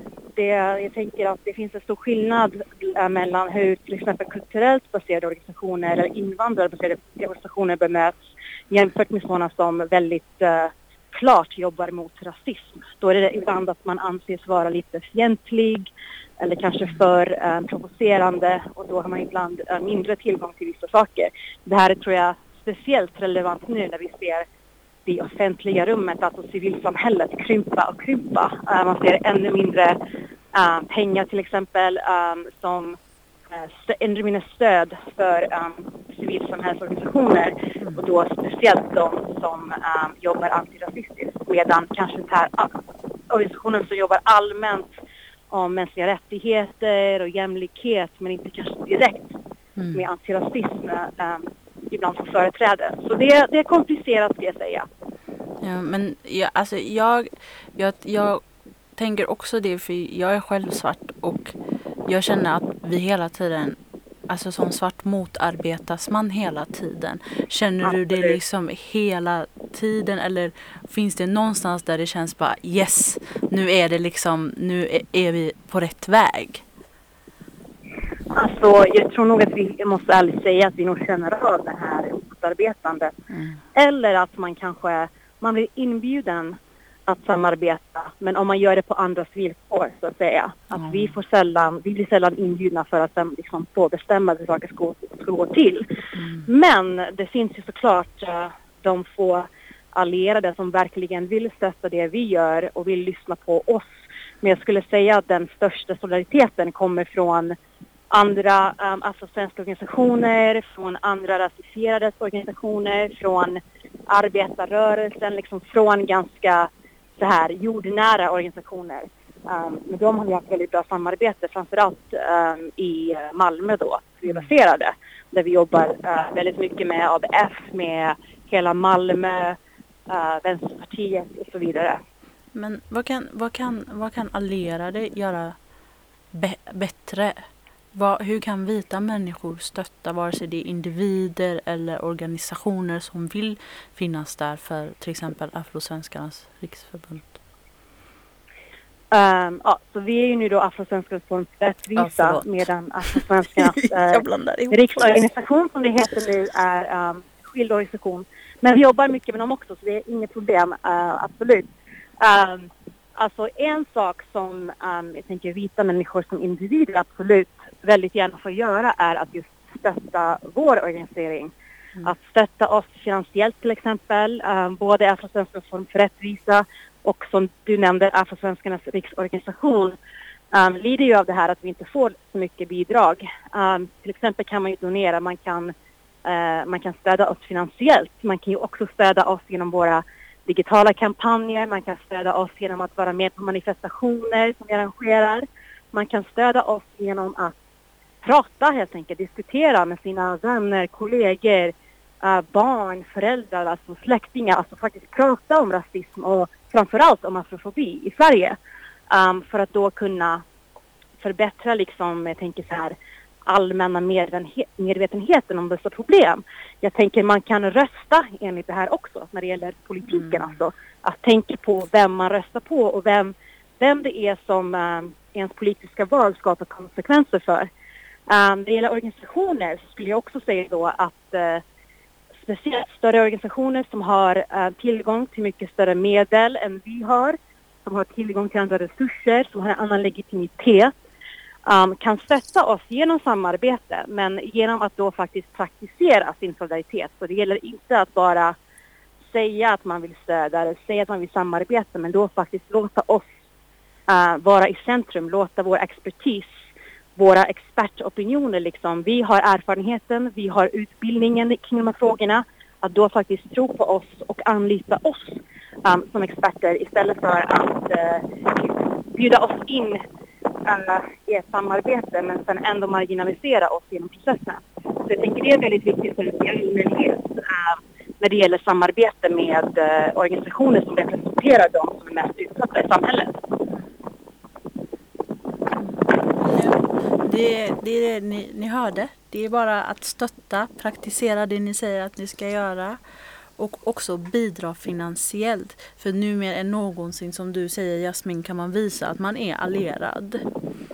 det, jag tänker att det finns en stor skillnad uh, mellan hur till exempel kulturellt baserade organisationer eller invandrarbaserade organisationer bemöts jämfört med sådana som väldigt eh, klart jobbar mot rasism. Då är det ibland att man anses vara lite fientlig eller kanske för eh, provocerande och då har man ibland eh, mindre tillgång till vissa saker. Det här är, tror jag speciellt relevant nu när vi ser det offentliga rummet, alltså civilsamhället krympa och krympa. Eh, man ser ännu mindre eh, pengar till exempel eh, som eh, stö- ännu mindre stöd för um, civilsamhällsorganisationer och då speciellt de som um, jobbar antirasistiskt medan kanske den här ah, organisationen som jobbar allmänt om mänskliga rättigheter och jämlikhet men inte kanske direkt Mm. med antirasism um, ibland får företräde. Så det, det är komplicerat ska jag säga. Ja, men jag, alltså jag, jag, jag tänker också det för jag är själv svart och jag känner att vi hela tiden, alltså som svart motarbetas man hela tiden. Känner du det liksom hela tiden eller finns det någonstans där det känns bara yes, nu är det liksom, nu är, är vi på rätt väg? Alltså jag tror nog att vi, jag måste ärligt säga att vi nog känner av det här motarbetandet. Mm. Eller att man kanske, man blir inbjuden att samarbeta men om man gör det på andras villkor så att säga. Att Mm. vi får sällan, vi blir sällan inbjudna för att sen liksom få bestämma hur saker ska, ska gå till. Mm. Men det finns ju såklart eh, de få allierade som verkligen vill stötta det vi gör och vill lyssna på oss. Men jag skulle säga att den största solidariteten kommer från andra um, afrosvenska organisationer, från andra rasifierade organisationer, från arbetarrörelsen, liksom från ganska så här jordnära organisationer. Um, med dem har vi haft väldigt bra samarbete, framförallt um, i Malmö då, vi är baserade. Där vi jobbar uh, väldigt mycket med ABF, med hela Malmö, uh, Vänsterpartiet och så vidare. Men vad kan, vad kan, vad kan allierade göra bättre? Vad, hur kan vita människor stötta vare sig det är individer eller organisationer som vill finnas där för till exempel Afrosvenskarnas riksförbund? Um, ja, så vi är ju nu då Afrosvenskar för Ja, rättvisa förlåt. medan Afrosvenskarnas eh, riksorganisation som det heter nu är um, skild organisation. Men vi jobbar mycket med dem också så det är inget problem, eh, absolut. Um, alltså en sak som um, jag tänker vita människor som individer absolut väldigt gärna får göra är att just stötta vår organisering. Mm. Att stötta oss finansiellt till exempel, um, både Afrosvenskar Forum för rättvisa och som du nämnde Afrosvenskarnas riksorganisation um, lider ju av det här att vi inte får så mycket bidrag. Um, till exempel kan man ju donera, man kan, eh, man kan stödja oss finansiellt. Man kan ju också stödja oss genom våra digitala kampanjer, man kan stödja oss genom att vara med på manifestationer som vi arrangerar. Man kan stödja oss genom att prata helt enkelt, diskutera med sina vänner, kollegor, eh, barn, föräldrar, alltså släktingar, alltså faktiskt prata om rasism och framförallt om afrofobi i Sverige. Um, för att då kunna förbättra liksom, jag tänker så här, allmänna medvetenhe- medvetenheten om dessa problem. Jag tänker man kan rösta enligt det här också när det gäller politiken Mm. alltså. Att tänka på vem man röstar på och vem, vem det är som um, ens politiska val skapar konsekvenser för. Um, när det gäller organisationer så skulle jag också säga då att uh, speciellt större organisationer som har uh, tillgång till mycket större medel än vi har, som har tillgång till andra resurser, som har en annan legitimitet, um, kan stötta oss genom samarbete, men genom att då faktiskt praktisera sin solidaritet. Så det gäller inte att bara säga att man vill stödja eller säga att man vill samarbeta men då faktiskt låta oss uh, vara i centrum, låta vår expertis, våra expertopinioner liksom. Vi har erfarenheten, vi har utbildningen kring de här frågorna. Att då faktiskt tro på oss och anlita oss um, som experter istället för att uh, bjuda oss in uh, i ett samarbete men sen ändå marginalisera oss genom processen. Så jag tänker det är väldigt viktigt för allmänhet uh, eh, när det gäller samarbete med uh, organisationer som representerar de som är mest utsatta i samhället. Det, det är det ni, ni hörde. Det är bara att stötta, praktisera det ni säger att ni ska göra och också bidra finansiellt. För nu mer än någonsin som du säger Jasmin kan man visa att man är allierad.